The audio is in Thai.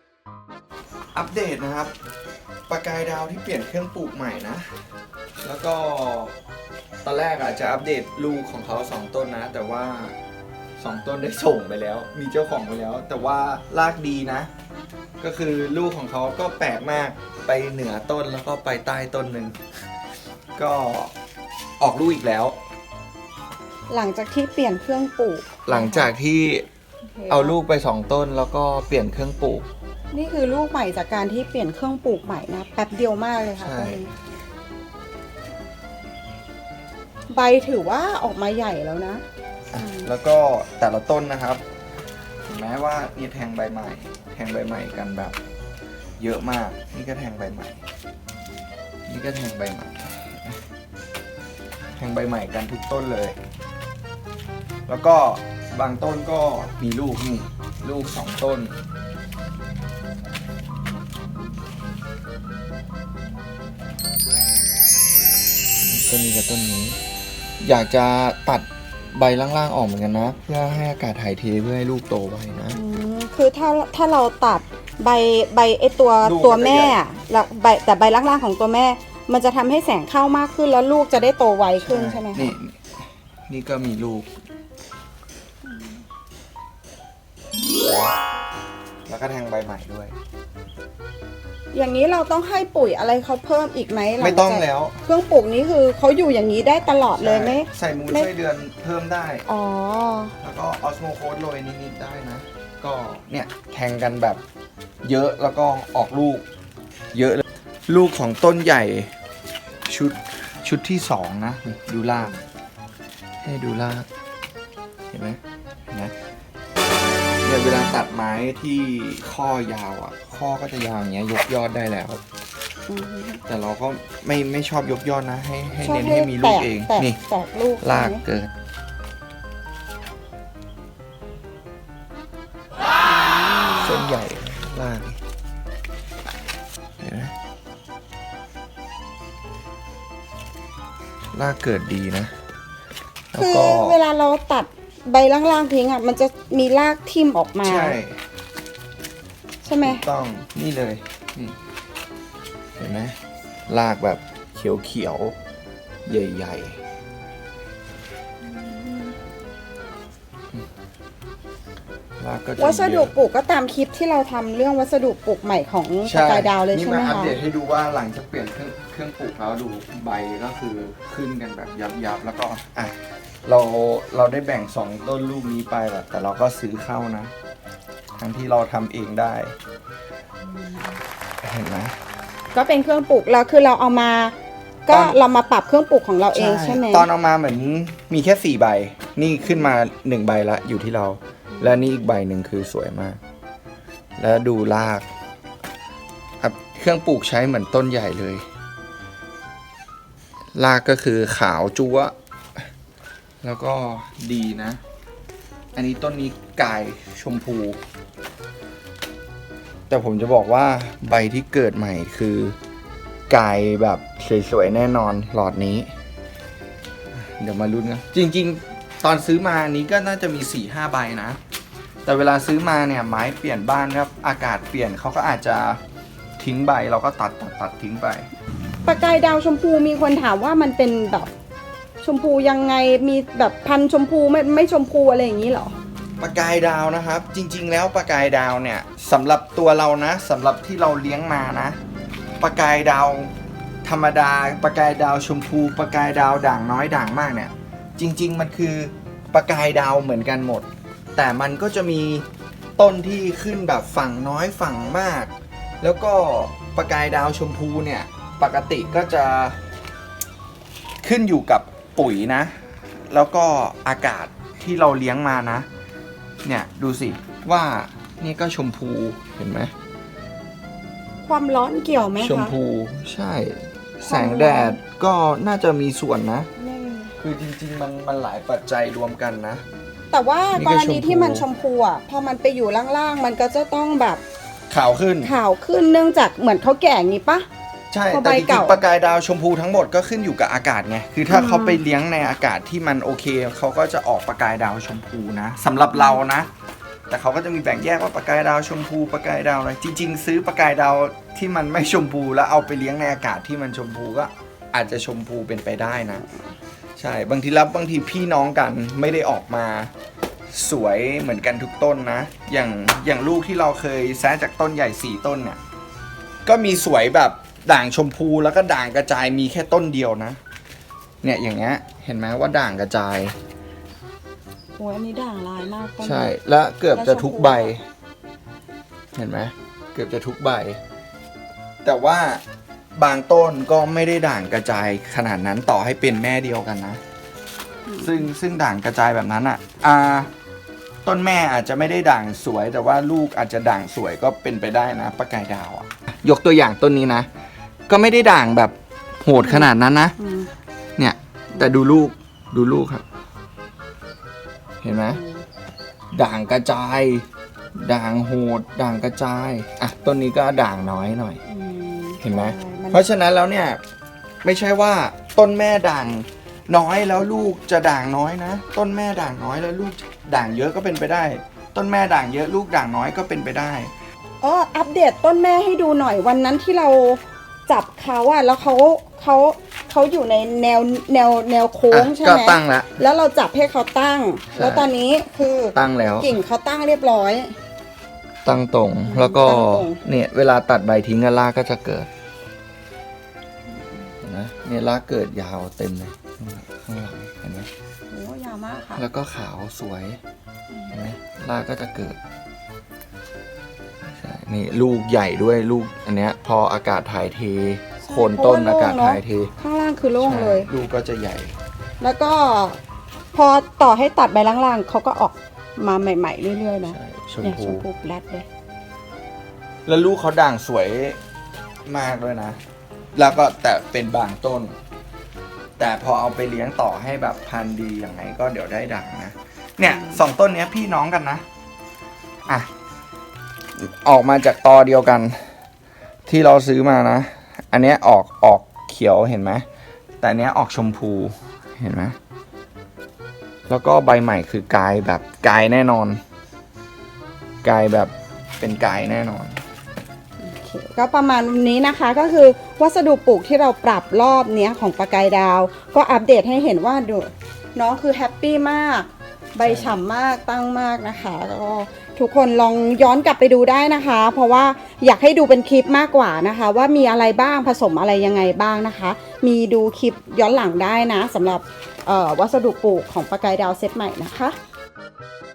อัปเดตนะครับ ประกายดาวที่เปลี่ยนเครื่องปลูกใหม่นะ แล้วก็ตอนแรกอาจจะอัปเดตลูกของเขาสองต้นนะ แต่ว่าสองต้นได้ส่งไปแล้ว มีเจ้าของไปแล้ว แต่ว่ารากดีนะ ก็คือลูกของเขาก็แปลกมากไปเหนือต้นแล้วก็ไปใต้ต้นหนึ่งก็ออกลูกอีกแล้ว หลังจากที่เปลี่ยนเครื่องปลูก หลังจากที่เอาลูกไปสองต้นแล้วก็เปลี่ยนเครื่องปลูก นี่คือลูกใหม่จากการที่เปลี่ยนเครื่องปลูกใหม่นะแป๊บเดียวมากเลยค่ะใช่ตอนนี้ใบถือว่าออกมาใหญ่แล้วนะอะแล้วก็แต่ละต้นนะครับเห็นไหมว่านี่แทงใบใหม่ แทงใบใหม่กันแบบ เยอะมาก นี่ก็แทงใบใหม่ นี่ก็แทงใบใหม่ แทงใบใหม่กันทุกต้นเลย แล้วก็บางต้นก็มีลูกนี่ ลูกสองต้น ต้นนี้กับต้นนี้ อยากจะตัดใบล่างๆออกเหมือนกันนะ เพื่อให้อากาศถ่ายเทเพื่อให้ลูกโตไวนะ อืมคือถ้าถ้าเราตัดใบใบไอตัวลูกตัวมันจะแม่ใหญ่อะแล้วใบแต่ใบล่างๆของตัวแม่ มันจะทำให้แสงเข้ามากขึ้นแล้วลูกจะได้โตไวขึ้นใช่ไหมคะนี่นี่ก็มีลูก แล้วก็แทงใบใหม่ด้วย อย่างนี้เราต้องให้ปุ๋ยอะไรเขาเพิ่มอีกไหมหลัไม่ต้องจากแล้ว เครื่องปลูกนี้คือเขาอยู่อย่างนี้ได้ตลอดเลยไหม ใส่มูลไม่ ไส้เดือนเพิ่มได้ อ๋อ แล้วก็ออสโมโคดโรยนิดๆได้นะ ก็เนี่ยแทงกันแบบเยอะแล้วก็ออกลูก เยอะเลยลูกของต้นใหญ่ชุดชุดที่สองนะนี่ดูลากให้ดูลากเห็นไหมเห็นไหม เนี่ยเวลาตัดไม้ที่ข้อยาวอะ ข้อก็จะยาวอย่างเงี้ยยกยอดได้แล้ว อืมแต่เราก็ไม่ไม่ชอบยกยอดนะ ให้ให้ชอบเน้นให้มีลูกเองแตกนี่แตกลูกลากใช่ไหมเกิดส้นใหญ่ลากเห็นไหมลากเกิดดีนะ แล้วคือก็ เวลาเราตัด ใบล่างๆทิ้งอะ มันจะมีรากทิ่มออกมา ใช่ใช่ไหมถูกต้องนี่เลยนี่เห็นไหมลากแบบเขียวๆ ใหญ่ๆลากก็จะวัสดุเยอะปลูกก็ตามคลิปที่เราทำเรื่องวัสดุปลูกใหม่ของปใช่ระกายดาวเลยใช่ไหมนี่มาอัปคะ เดตให้ดูว่าหลังจากเปลี่ยนเครื่องเครื่องปลูกแล้วดูใบก็คือขึ้นกันแบบยับๆแล้วก็อะ เราเราได้แบ่งสองต้นลูกนี้ไปแหละแต่เราก็ซื้อเข้านะ ทั้งที่เราทำเองได้ เห็นไหม ก็เป็นเครื่องปลูกแล้วคือเราเอามา ก็ตอน เรามาปรับเครื่องปลูกของเราเองใช่ไหมตอนเอามาเหมือนมีแค่สี่ใบ นี่ขึ้นมาหนึ่งใบละอยู่ที่เรา และนี่อีกใบหนึ่งคือสวยมาก แล้วดูรากครับเครื่องปลูกใช้เหมือนต้นใหญ่เลย รากก็คือขาวจั๊วะ แล้วก็ดีนะ อันนี้ต้นนี้กายชมพู แต่ผมจะบอกว่าใบที่เกิดใหม่คือกายแบบสวยๆแน่นอนหลอดนี้ เดี๋ยวมาลุ้นกันจริง ๆ ตอนซื้อมานี้ก็น่าจะมี4ี่ห้าใบนะ แต่เวลาซื้อมาเนี่ยไม้เปลี่ยนบ้านครับ อากาศเปลี่ยนเขาก็อาจจะทิ้งใบเราก็ตัดตัดตัดทิ้งไป ประกายดาวชมพูมีคนถามว่ามันเป็นแบบ ชมพูยังไงมีแบบพันชมพูไม่ไม่ชมพูอะไรอย่างนี้เหรอปลากายดาวนะครับ จริง ๆ แล้วปลากายดาวเนี่ยสำหรับตัวเรานะสำหรับที่เราเลี้ยงมานะปลากายดาวธรรมดาปลากายดาวชมพูปลากายดาวด่างน้อยด่างมากเนี่ย จริง ๆ มันคือปลากายดาวเหมือนกันหมด แต่มันก็จะมีต้นที่ขึ้นแบบฝั่งน้อยฝั่งมาก แล้วก็ปลากายดาวชมพูเนี่ยปกติก็จะขึ้นอยู่กับ ปุ๋ยนะ แล้วก็อากาศที่เราเลี้ยงมานะ เนี่ยดูสิว่านี่ก็ชมพูเห็นไหมความร้อนเกี่ยวไหมคะ ชมพูใช่ แสงแดดก็น่าจะมีส่วนนะ ไม่คือจริง ๆ มันมันหลายปัจจัยรวมกันนะ แต่ว่านี่กก็รชมพูณีที่มันชมพูอะ พอมันไปอยู่ล่างๆ มันก็จะต้องแบบขาวขึ้น ขาวขึ้นเนื่องจากเหมือนเขาแก่อย่างนี้ปะ ใช่พอแต่ใบจริเก่างๆประกายดาวชมพูทั้งหมดก็ขึ้นอยู่กับอากาศไงคือถ้าอืมเขาไปเลี้ยงในอากาศที่มันโอเคเขาก็จะออกประกายดาวชมพูนะสำหรับเรานะ แต่เขาก็จะมีแบ่งแยกว่าประกายดาวชมพูประกายดาวอะไรจริง ๆ ซื้อประกายดาวที่มันไม่ชมพูแล้วเอาไปเลี้ยงในอากาศที่มันชมพูก็อาจจะชมพูเป็นไปได้นะ ใช่บางทีแล้วบางทีพี่น้องกันไม่ได้ออกมา สวยเหมือนกันทุกต้นนะ อย่างอย่างลูกที่เราเคยแซะจากต้นใหญ่สี่ต้นเนี่ย ก็มีสวยแบบ ด่างชมพูแล้วก็ด่างกระจายมีแค่ต้นเดียวนะ เนี่ยอย่างเงี้ยเห็นไหมว่าด่างกระจาย โอ้ยอันนี้ด่างลายมากต้นใช่ และเกือบจะทุกใบ เห็นไหมเกือบจะทุกใบ แต่ว่าบางต้นก็ไม่ได้ด่างกระจายขนาดนั้นต่อให้เป็นแม่เดียวกันนะซึ่งซึ่งด่างกระจายแบบนั้นอะอ่า ต้นแม่อาจจะไม่ได้ด่างสวย แต่ว่าลูกอาจจะด่างสวยก็เป็นไปได้นะประกายดาวอะยกตัวอย่างต้นนี้นะ ก็ไม่ได้ด่างแบบโหดขนาดนั้นนะ อืมเนี่ย แต่ดูลูกดูลูกครับ เห็นไหมด่างกระจาย ด่างโหด ด่างกระจายอะต้นนี้ก็ด่างน้อยหน่อย อืมเห็นไหมใช่มันเพราะฉะนั้นแล้วเนี่ย ไม่ใช่ว่าต้นแม่ด่างน้อยแล้วลูกจะด่างน้อยนะ ต้นแม่ด่างน้อยแล้วลูกด่างเยอะก็เป็นไปได้ ต้นแม่ด่างเยอะลูกด่างน้อยก็เป็นไปได้ อ๋ออัปเดตต้นแม่ให้ดูหน่อยวันนั้นที่เรา จับเขาอะแล้วเขาเขาเขาอยู่ในแนวแนวแนวโค้งอะใช่ก็ไหมตั้งละ แล้วเราจับให้เขาตั้ง ใช่ แล้วตอนนี้คือตั้งแล้ว กิ่งเขาตั้งเรียบร้อย ตั้งตรงแล้วก็ตั้งตรง เนี่ยเวลาตัดใบทิ้งอะรากก็จะเกิดเห็นไหมเนี่ยรากเกิดยาวเต็มเลยข้างหลังเห็นไหมโอ้ยาวมากค่ะแล้วก็ขาวสวยเห็นไหมรากก็จะเกิดใช่ นี่ลูกใหญ่ด้วยลูกอันเนี้ยพออากาศถ่ายเทโคนต้นอากาศถ่ายเทข้างล่างคือโล่งเลย ใช่ลูกก็จะใหญ่ แล้วก็พอต่อให้ตัดใบล่างๆเขาก็ออกมาใหม่ ๆ เรื่อยๆนะใช่ชมเนี่ยพูชมพูแรดเลย แล้วลูกเขาด่างสวยมากด้วยนะ แล้วก็แต่เป็นบางต้น แต่พอเอาไปเลี้ยงต่อให้แบบพันธุ์ดีอย่างไงก็เดี๋ยวได้ด่างนะ เนี่ยสองต้นเนี้ยพี่น้องกันนะ อะ ออกมาจากตอเดียวกัน ที่เราซื้อมานะ อันเนี้ยออกออกเขียวเห็นไหมแต่อันเนี้ยออกชมพูเห็นไหมแล้วก็ใบใหม่คือกายแบบกายแน่นอน กายแบบเป็นกายแน่นอนโอเคก็ประมาณนี้นะคะก็คือวัสดุปลูกที่เราปรับรอบเนี้ยของปลากายดาว ก็อัปเดตให้เห็นว่าดูน้องคือแฮปปี้มาก ใบฉ่ำมากตั้งมากนะคะแล้วก็ ทุกคนลองย้อนกลับไปดูได้นะคะ เพราะว่าอยากให้ดูเป็นคลิปมากกว่านะคะ ว่ามีอะไรบ้างผสมอะไรยังไงบ้างนะคะ มีดูคลิปย้อนหลังได้นะสำหรับวัสดุปลูกของปลากายดาวเซตใหม่นะคะ